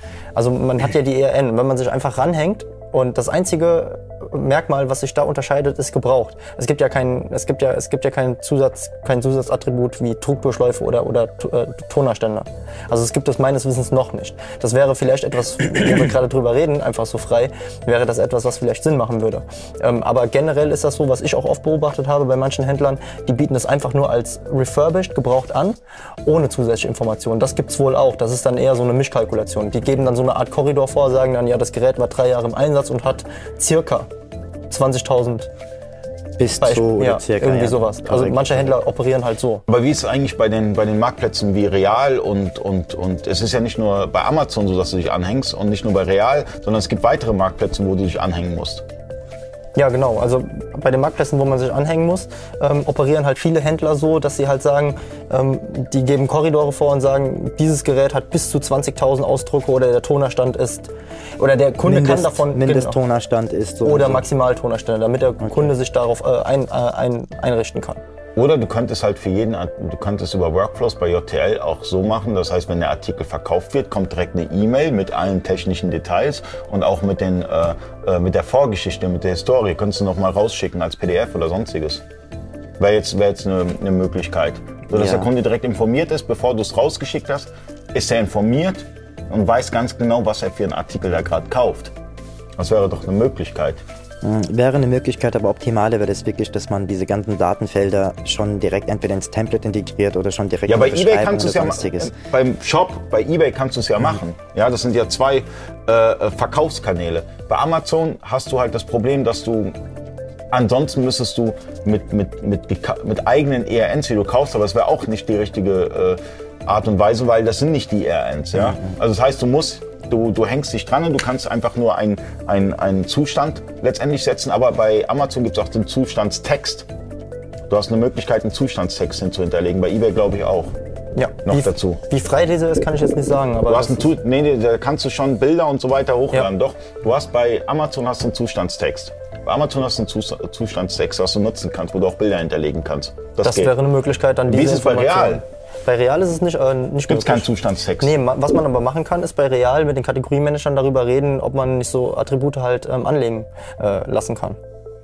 Also man hat ja die ERN, wenn man sich einfach ranhängt und das einzige Merkmal, was sich da unterscheidet, ist gebraucht. Es gibt ja kein, es gibt ja, es gibt ja keinen Zusatz, kein Zusatzattribut wie Druckdurchläufe oder, oder äh, Tonerständer. Also es gibt es meines Wissens noch nicht. Das wäre vielleicht etwas, wo wir gerade drüber reden, einfach so frei, wäre das etwas, was vielleicht Sinn machen würde. Ähm, aber generell ist das so, was ich auch oft beobachtet habe bei manchen Händlern, die bieten es einfach nur als refurbished, gebraucht an, ohne zusätzliche Informationen. Das gibt's wohl auch. Das ist dann eher so eine Mischkalkulation. Die geben dann so eine Art Korridor vor, sagen dann, ja, das Gerät war drei Jahre im Einsatz und hat circa 20.000 Bis Beispiel. zu oder ja, circa. irgendwie ja. sowas. Also Korrekt. manche Händler operieren halt so. Aber wie ist es eigentlich bei den, bei den Marktplätzen wie Real und, und, und es ist ja nicht nur bei Amazon so, dass du dich anhängst und nicht nur bei Real, sondern es gibt weitere Marktplätze, wo du dich anhängen musst. Ja, genau. Also bei den Marktplätzen, wo man sich anhängen muss, ähm, operieren halt viele Händler so, dass sie halt sagen, ähm, die geben Korridore vor und sagen, dieses Gerät hat bis zu 20.000 Ausdrucke oder der Tonerstand ist, oder der Kunde Mindest, kann davon, genau. Mindesttonerstand ist so. oder so. Maximaltonerstände, damit der Kunde sich darauf äh, ein, äh, ein, einrichten kann. Oder du könntest halt für jeden, du könntest über Workflows bei JTL auch so machen. Das heißt, wenn der Artikel verkauft wird, kommt direkt eine E-Mail mit allen technischen Details und auch mit, den, äh, äh, mit der Vorgeschichte, mit der Historie. Könntest du noch mal rausschicken als PDF oder sonstiges. Wäre jetzt, wär jetzt eine, eine Möglichkeit. So dass Ja. der Kunde direkt informiert ist, bevor du es rausgeschickt hast, ist er informiert und weiß ganz genau, was er für einen Artikel da gerade kauft. Das wäre doch eine Möglichkeit. Wäre eine Möglichkeit, aber optimaler wäre es wirklich, dass man diese ganzen Datenfelder schon direkt entweder ins Template integriert oder schon direkt Ja, in bei die eBay Beschreibung kannst du es oder ja sonstiges. beim Shop, bei eBay kannst du es ja machen. Ja, das sind ja zwei äh, äh, Verkaufskanäle. Bei Amazon hast du halt das Problem, dass du ansonsten müsstest du mit, mit, mit, mit eigenen ERNs, die du kaufst, aber das wäre auch nicht die richtige äh, Art und Weise, weil das sind nicht die ERNs. Ja? Also das heißt, du musst Du, du hängst dich dran und du kannst einfach nur einen einen Zustand letztendlich setzen. Aber bei Amazon gibt es auch den Zustandstext. Du hast eine Möglichkeit, einen Zustandstext hinzuhinterlegen. Bei eBay glaube ich auch. Ja. noch wie, dazu. Wie frei diese ist, kann ich jetzt nicht sagen. Aber Du hast einen nee, nee, da kannst du schon Bilder und so weiter hochladen. Ja. Doch, du hast bei Amazon hast du einen Zustandstext. Bei Amazon hast du einen Zus Zustandstext, was du nutzen kannst, wo du auch Bilder hinterlegen kannst. Das, Das geht. wäre eine Möglichkeit, dann diese ist es bei Real? Bei Real ist es nicht, äh, nicht Gibt's keinen möglich. Zustandstext. Nee, was man aber machen kann, ist bei Real mit den Kategoriemanagern darüber reden, ob man nicht so Attribute halt ähm, anlegen äh, lassen kann.